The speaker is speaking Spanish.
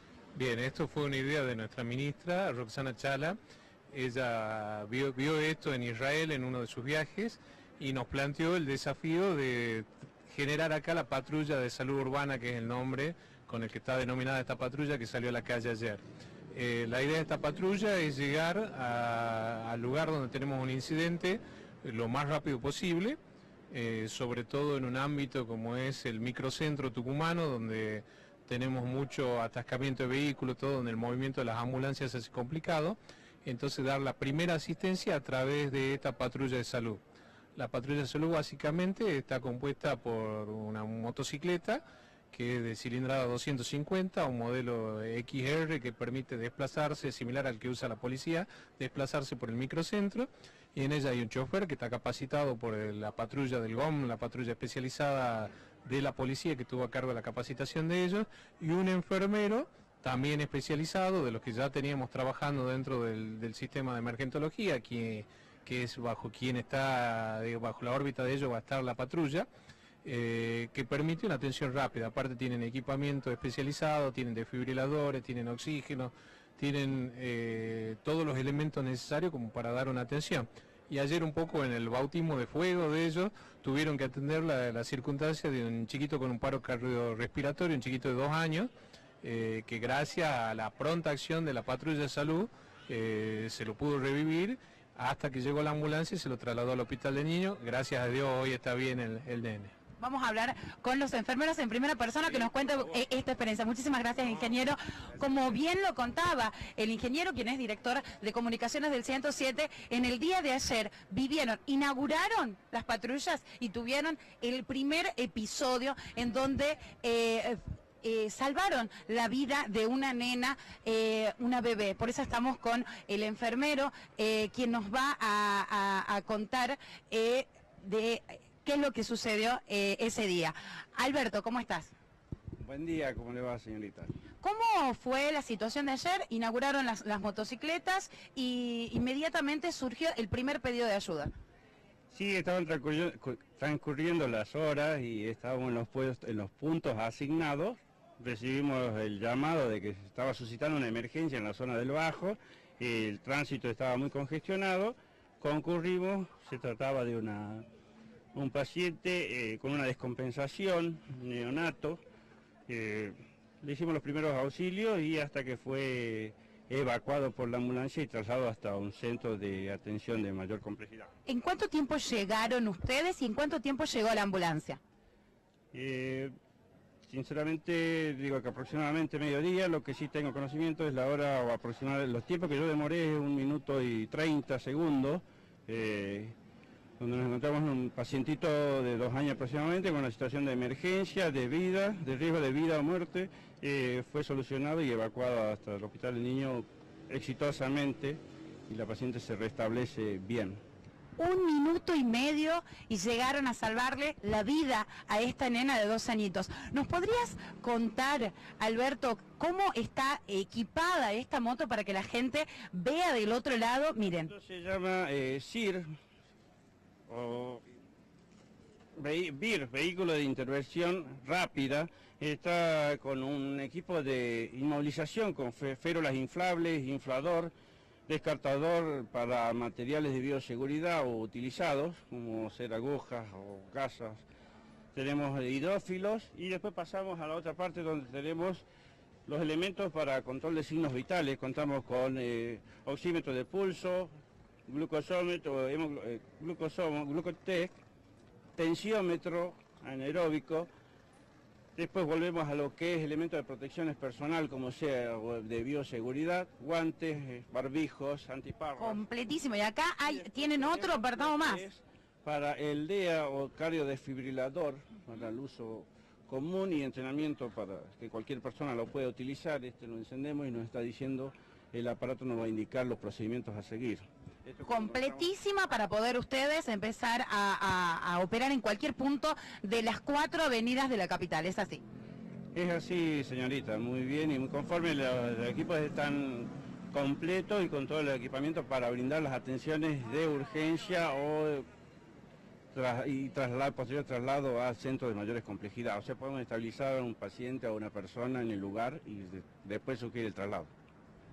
Bien, esto fue una idea de nuestra ministra, Roxana Chala. Ella vio, esto en Israel en uno de sus viajes y nos planteó el desafío de generar acá la patrulla de salud urbana, que es el nombre con el que está denominada esta patrulla que salió a la calle ayer. Eh, la idea de esta patrulla es llegar al lugar donde tenemos un incidente lo más rápido posible, eh, sobre todo en un ámbito como es el microcentro tucumano, donde tenemos mucho atascamiento de vehículos, todo donde el movimiento de las ambulancias es complicado, entonces dar la primera asistencia a través de esta patrulla de salud. La patrulla de salud básicamente está compuesta por una motocicleta que es de cilindrada 250, un modelo XR que permite desplazarse, similar al que usa la policía, desplazarse por el microcentro. Y en ella hay un chofer que está capacitado por la patrulla del GOM, la patrulla especializada de la policía que tuvo a cargo la capacitación de ellos, y un enfermero también especializado, de los que ya teníamos trabajando dentro del, sistema de emergentología, que, que es bajo quien está, bajo la órbita de ellos va a estar la patrulla eh, que permite una atención rápida. Aparte tienen equipamiento especializado, tienen desfibriladores, tienen oxígeno, tienen eh, todos los elementos necesarios como para dar una atención. Y ayer un poco en el bautismo de fuego de ellos tuvieron que atender la, la circunstancia de un chiquito con un paro cardiorrespiratorio, un chiquito de dos años, eh, que gracias a la pronta acción de la patrulla de salud eh, se lo pudo revivir hasta que llegó la ambulancia y se lo trasladó al hospital de niños. Gracias a Dios hoy está bien el, el nene. Vamos a hablar con los enfermeros en primera persona que nos cuenten eh, esta experiencia. Muchísimas gracias, ingeniero. Como bien lo contaba el ingeniero, quien es director de comunicaciones del 107, en el día de ayer vivieron, inauguraron las patrullas y tuvieron el primer episodio en donde... eh, eh, salvaron la vida de una nena, eh, una bebé. Por eso estamos con el enfermero, eh, quien nos va a, a- a contar de qué es lo que sucedió eh, ese día. Alberto, ¿cómo estás? Buen día, ¿cómo le va, señorita? ¿Cómo fue la situación de ayer? Inauguraron las, las motocicletas y inmediatamente surgió el primer pedido de ayuda. Sí, estaban transcurri- cu- transcurriendo las horas y estábamos en los, puestos- en los puntos asignados. Recibimos el llamado de que se estaba suscitando una emergencia en la zona del Bajo, el tránsito estaba muy congestionado, concurrimos, se trataba de una, un paciente eh, con una descompensación, neonato, eh, le hicimos los primeros auxilios y hasta que fue evacuado por la ambulancia y trasladado hasta un centro de atención de mayor complejidad. ¿En cuánto tiempo llegaron ustedes y en cuánto tiempo llegó la ambulancia? Eh, sinceramente digo que aproximadamente mediodía, lo que sí tengo conocimiento es la hora o aproximadamente, los tiempos que yo demoré es un minuto y 30 segundos, eh, donde nos encontramos un pacientito de dos años aproximadamente con una situación de emergencia, de vida, de riesgo de vida o muerte, eh, fue solucionado y evacuado hasta el hospital del niño exitosamente y la paciente se restablece bien. Un minuto y medio y llegaron a salvarle la vida a esta nena de dos añitos. ¿Nos podrías contar, Alberto, cómo está equipada esta moto para que la gente vea del otro lado? Miren, Esto se llama eh, CIR, o vehi- VIR, Vehículo de Intervención Rápida. Está con un equipo de inmovilización con férulas inflables, inflador, descartador para materiales de bioseguridad o utilizados, como ser agujas o gasas. Tenemos hidrófilos y después pasamos a la otra parte donde tenemos los elementos para control de signos vitales. Contamos con eh, oxímetro de pulso, glucosómetro, eh, glucosomo, glucotec, tensiómetro anaeróbico. Después volvemos a lo que es elementos de protecciones personal, como sea de bioseguridad, guantes, eh, barbijos, antiparras. completísimo. Y acá hay, después tienen otro que más. Para el DEA o cardiodesfibrilador, para el uso común y entrenamiento para que cualquier persona lo pueda utilizar. Este lo encendemos y nos está diciendo, el aparato nos va a indicar los procedimientos a seguir. Completísima para poder ustedes empezar a, operar en cualquier punto de las cuatro avenidas de la capital. ¿Es así? Es así, señorita, muy bien y muy conforme. Los, equipos están completos y con todo el equipamiento para brindar las atenciones de urgencia o tras- posterior traslado a centros de mayores complejidad. O sea, podemos estabilizar a un paciente o a una persona en el lugar y de- después sugerir el traslado.